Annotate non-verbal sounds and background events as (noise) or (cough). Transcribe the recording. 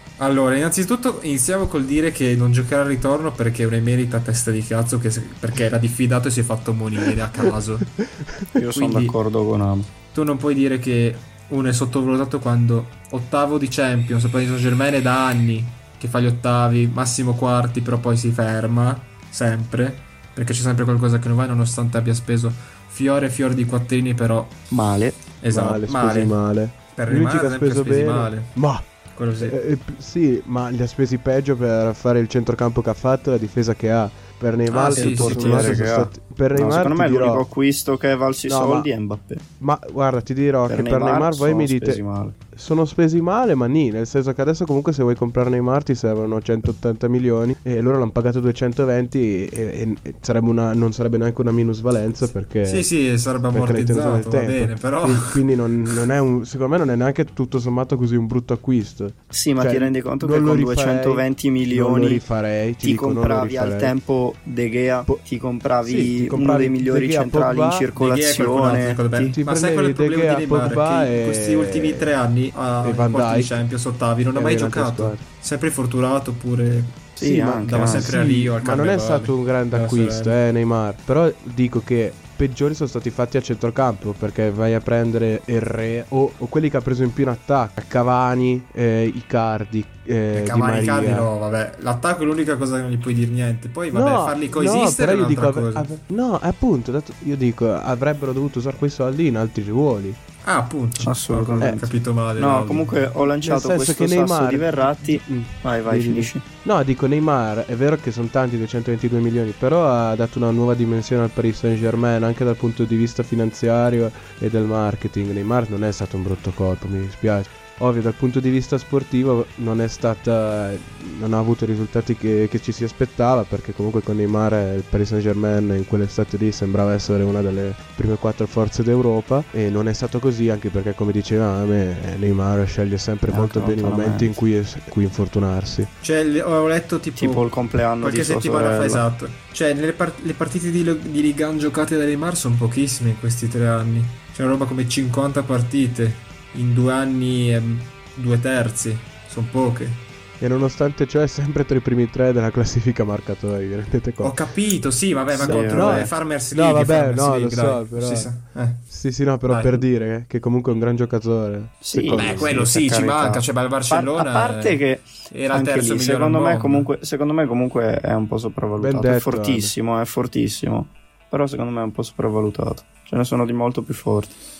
Allora, innanzitutto iniziamo col dire che non giocherà al ritorno perché è un'emerita testa di cazzo che- perché era diffidato e si è fatto monire a caso. (laughs) Io sono Quindi- d'accordo con Amo. tu non puoi dire che uno è sottovalutato quando ottavo di Champions, poi Saint Germain è da anni che fa gli ottavi, massimo quarti, però poi si ferma sempre, perché c'è sempre qualcosa che non va nonostante abbia speso fiore e fiore di quattrini, però Male. esatto, male, male, spesi male. per L'unico rimane che ha sempre speso spesi bene. male. Ma Quello sì. Eh, eh, p- sì, ma li ha spesi peggio per fare il centrocampo che ha fatto e la difesa che ha. Per Neymar, Ah, sì, tutto sì, sommato, sì, sono sì. stati- per No, Neymar secondo me ti l'unico dirò, acquisto che è valso i No, soldi è Mbappé. ma guarda, ti dirò che per Neymar voi sono mi dite spesi male. sono spesi male, ma nì, nel senso che adesso comunque se vuoi comprare Neymar ti servono 180 milioni e loro l'hanno pagato 220 e, e- e sarebbe una- non sarebbe neanche una minusvalenza perché sì, sì, sarebbe perché l'hai tenuto nel ammortizzato, va tempo. bene, però... Quindi- Quindi non, non è un, secondo me non è neanche tutto sommato così un brutto acquisto. Sì, ma Cioè, ti rendi conto non che lo con rifarei, 220 non lo milioni rifarei, ti, ti dico, non lo compravi al rifarei. tempo De Gea, Po- ti compravi Sì, ti uno compravi dei migliori De Gea, centrali Pogba, in Di Gea e qualcun altro, circolazione. ricordo bene. Ti ma sai qual è prendevi il De problema di Gea, Pogba Neymar? Che in questi e- ultimi tre anni ha e i Van quarti di Dijk. Champions ottavi, non ha E mai aveva altre giocato. squadre. Sempre fortunato oppure Sì, ma anche, andava ah, sempre a Rio. Al Ma non è Carnevale. stato un grande Della acquisto, Sorella. eh, Neymar. Però dico che peggiori sono stati fatti a centrocampo perché vai a prendere il re o, o quelli che ha preso in più in attacco, Cavani, eh, Icardi, eh, Di Cavani Maria. Icardi no, vabbè. L'attacco è l'unica cosa che non gli puoi dire niente. Poi, vabbè, No, farli no, coesistere però è io dico, ah, un'altra av- cosa. av- no, appunto, dato- io dico, avrebbero dovuto usare quei soldi in altri ruoli. Ah, appunto. Assolutamente. Ho capito male. No, l'audio. comunque ho lanciato senso Diciamo, questo che sasso Neymar- di Verratti. Mm. Vai, vai, Dici, finisci. No, dico Neymar, è vero che sono tanti 222 milioni, però ha dato una nuova dimensione al Paris Saint-Germain anche dal punto di vista finanziario e del marketing. Neymar non è stato un brutto colpo, mi dispiace. Ovvio, dal punto di vista sportivo non è stata. non ha avuto i risultati che, che ci si aspettava, perché comunque con Neymar eh, il Paris Saint Germain in quell'estate lì sembrava essere una delle prime quattro forze d'Europa e non è stato così, anche perché come diceva Ame, eh, Neymar sceglie sempre Eh, molto bene i momenti in cui, es- in cui infortunarsi. Cioè, le- ho letto tipo, Tipo il compleanno qualche di sua settimana sorella. fa, esatto. Cioè, nelle par- le partite di, lo- di Ligan giocate da Neymar sono pochissime in questi tre anni. C'è una roba come 50 partite in due anni e mm, due terzi. Sono poche. E nonostante ciò è sempre tra i primi tre della classifica marcatori, vi rendete Ho conto? capito, sì, vabbè, ma Sì, contro vabbè. eh, Farmers No, League. vabbè, Farmers no, lo League, so, dai. però- Si sa. Eh. Sì, sì, no, però Dai. per dire che comunque è un gran giocatore. Sì, Beh, quello sì, per ci carità. manca. Cioè, il Barcellona Par- a parte eh, che era il anche terzo lì, migliore secondo al me, mondo. comunque, secondo me comunque è un po' sopravvalutato. Ben detto, è fortissimo, è fortissimo. Però secondo me è un po' sopravvalutato. Ce ne sono di molto più forti.